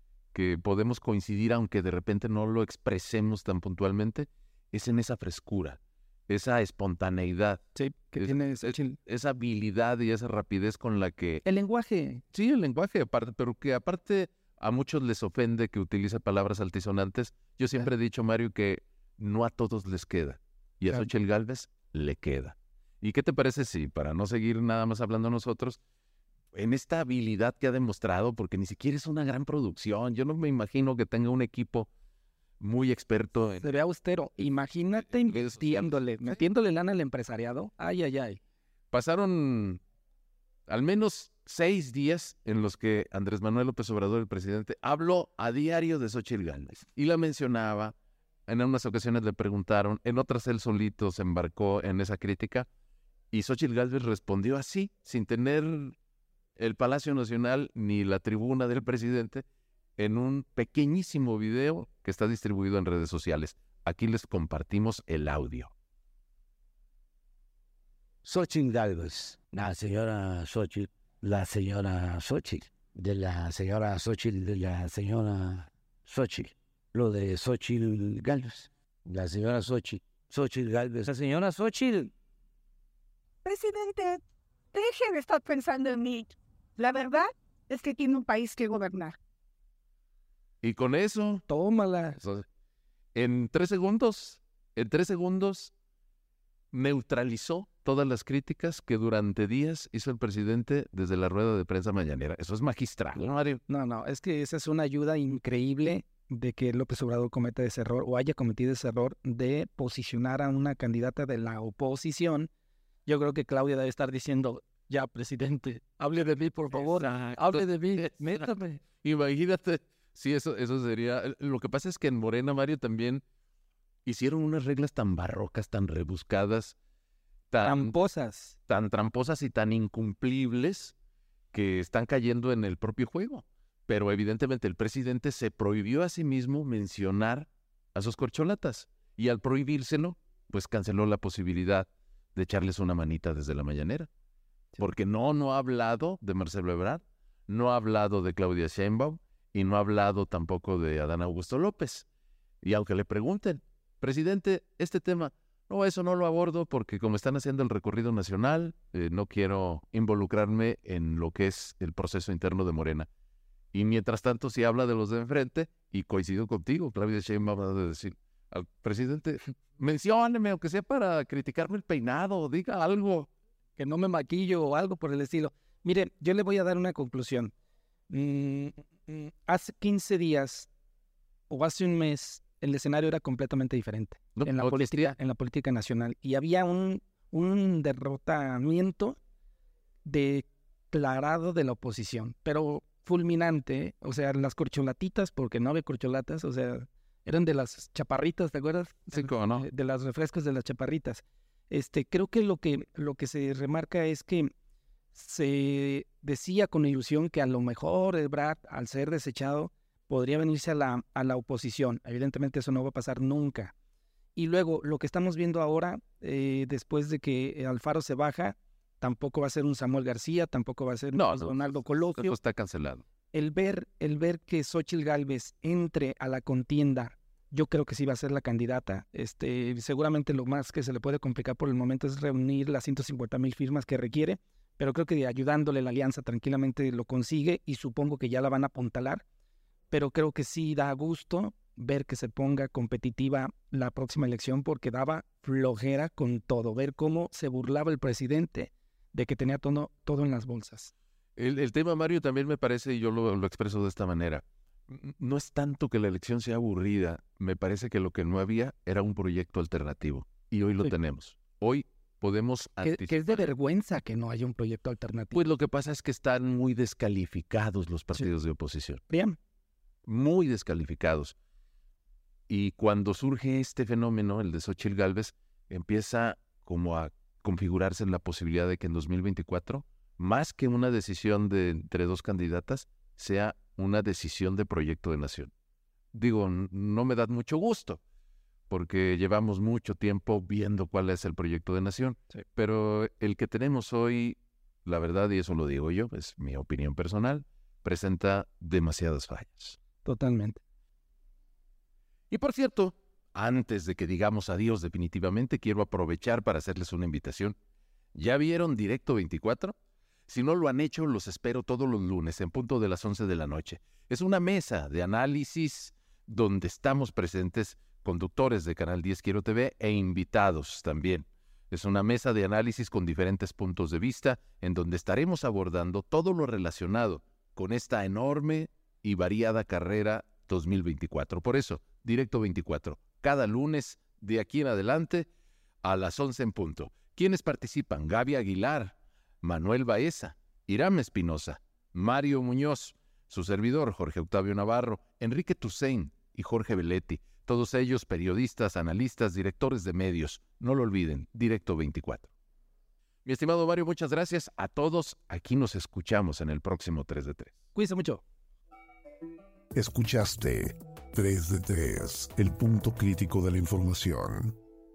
que podemos coincidir, aunque de repente no lo expresemos tan puntualmente, es en esa frescura, esa espontaneidad, Sí, que es- tiene es- Xochitl. esa habilidad y esa rapidez con la que... El lenguaje. Sí, el lenguaje aparte, pero que aparte a muchos les ofende que utilice palabras altisonantes. Yo siempre he dicho, Mario, que no a todos les queda. Y a. Xochitl Galvez le queda. ¿Y qué te parece si, para no seguir nada más hablando nosotros, en esta habilidad que ha demostrado, porque ni siquiera es una gran producción, yo no me imagino que tenga un equipo muy experto en... Se ve austero. Imagínate Sí. metiéndole lana al empresariado. Ay, ay, ay. Pasaron al menos seis días en los que Andrés Manuel López Obrador, el presidente, habló a diario de Xochitl Gálvez y la mencionaba. En unas ocasiones le preguntaron, en otras él solito se embarcó en esa crítica y Xochitl Gálvez respondió así, sin tener el Palacio Nacional ni la tribuna del presidente, en un pequeñísimo video que está distribuido en redes sociales. Aquí les compartimos el audio. Xochitl Galvez, la señora Xochitl, la señora Xochitl, de la señora Xochitl, de la señora Xochitl, lo de Xochitl Galvez, la señora Xochitl, Xochitl Galvez, la señora Xochitl. Presidente, deje de estar pensando en mí. La verdad es que tiene un país que gobernar. Y con eso Tómala. En tres segundos, en tres segundos, neutralizó todas las críticas que durante días hizo el presidente desde la rueda de prensa mañanera. Eso es magistral, ¿no, Mario? No, no, es que esa es una ayuda increíble de que López Obrador cometa ese error o haya cometido ese error de posicionar a una candidata de la oposición. Yo creo que Claudia debe estar diciendo, ya, presidente, hable de mí, por favor. Hable de mí, métame. Imagínate, sí, eso, eso sería. Lo que pasa es que en Morena, Mario, también hicieron unas reglas tan barrocas, tan rebuscadas, tan, Tramposas. tan tramposas y tan incumplibles que están cayendo en el propio juego. Pero evidentemente el presidente se prohibió a sí mismo mencionar a sus corcholatas y al prohibírselo, pues canceló la posibilidad de echarles una manita desde la mañanera. Porque no, no ha hablado de Marcelo Ebrard, no ha hablado de Claudia Sheinbaum y no ha hablado tampoco de Adán Augusto López. Y aunque le pregunten, presidente, este tema, no, eso no lo abordo porque como están haciendo el recorrido nacional, eh, no quiero involucrarme en lo que es el proceso interno de Morena. Y mientras tanto, si habla de los de enfrente, y coincido contigo, Claudia Sheinbaum va a decir al presidente, mencióneme, aunque sea para criticarme el peinado, diga algo. Que no me maquillo o algo por el estilo. Mire, yo le voy a dar una conclusión. Mm, hace 15 días o hace un mes, el escenario era completamente diferente No, en, la no política, existía. en la política nacional. Y había un, un derrotamiento declarado de la oposición, pero fulminante. ¿eh? O sea, las corcholatitas, porque no había corcholatas, o sea, eran de las chaparritas, ¿te acuerdas? Sí, cómo no. de, de las refrescos de las chaparritas. Este, creo que lo que lo que se remarca es que se decía con ilusión que a lo mejor Ebrard, al ser desechado, podría venirse a la, a la oposición. Evidentemente eso no va a pasar nunca. Y luego, lo que estamos viendo ahora, eh, después de que Alfaro se baja, tampoco va a ser un Samuel García, tampoco va a ser un No, Donaldo Eso Colosio. está cancelado. El ver, el ver que Xochitl Galvez entre a la contienda, yo creo que sí va a ser la candidata. Este, seguramente lo más que se le puede complicar por el momento es reunir las 150 mil firmas que requiere, pero creo que ayudándole la alianza tranquilamente lo consigue y supongo que ya la van a apuntalar. Pero creo que sí da gusto ver que se ponga competitiva la próxima elección porque daba flojera con todo, ver cómo se burlaba el presidente de que tenía todo, todo en las bolsas. El, el tema, Mario, también me parece, y yo lo, lo expreso de esta manera, no es tanto que la elección sea aburrida, me parece que lo que no había era un proyecto alternativo. Y hoy lo Sí. tenemos. Hoy podemos Que, que es de vergüenza que no haya un proyecto alternativo. Pues lo que pasa es que están muy descalificados los partidos de oposición. Bien, muy descalificados. Y cuando surge este fenómeno, el de Xochitl Galvez, empieza como a configurarse la posibilidad de que en 2024, más que una decisión de entre dos candidatas, sea una decisión de proyecto de nación. Digo, no me da mucho gusto, porque llevamos mucho tiempo viendo cuál es el proyecto de nación, Sí. pero el que tenemos hoy, la verdad, y eso lo digo yo, es mi opinión personal, presenta demasiadas fallas. totalmente. Y por cierto, antes de que digamos adiós definitivamente, quiero aprovechar para hacerles una invitación. ¿Ya vieron Directo 24? Si no lo han hecho, los espero todos los lunes en punto de las 11 de la noche. Es una mesa de análisis donde estamos presentes conductores de Canal 10 Quiero TV e invitados también. Es una mesa de análisis con diferentes puntos de vista en donde estaremos abordando todo lo relacionado con esta enorme y variada carrera 2024. Por eso, Directo 24, cada lunes de aquí en adelante a las 11 en punto. ¿Quiénes participan? Gaby Aguilar, Manuel Baeza, Irán Espinosa, Mario Muñoz, su servidor Jorge Octavio Navarro, Enrique Tusein y Jorge Beletti. Todos ellos periodistas, analistas, directores de medios. No lo olviden, Directo 24. Mi estimado Mario, muchas gracias a todos. Aquí nos escuchamos en el próximo 3 de 3. Cuídense mucho. Escuchaste 3 de 3, el punto crítico de la información.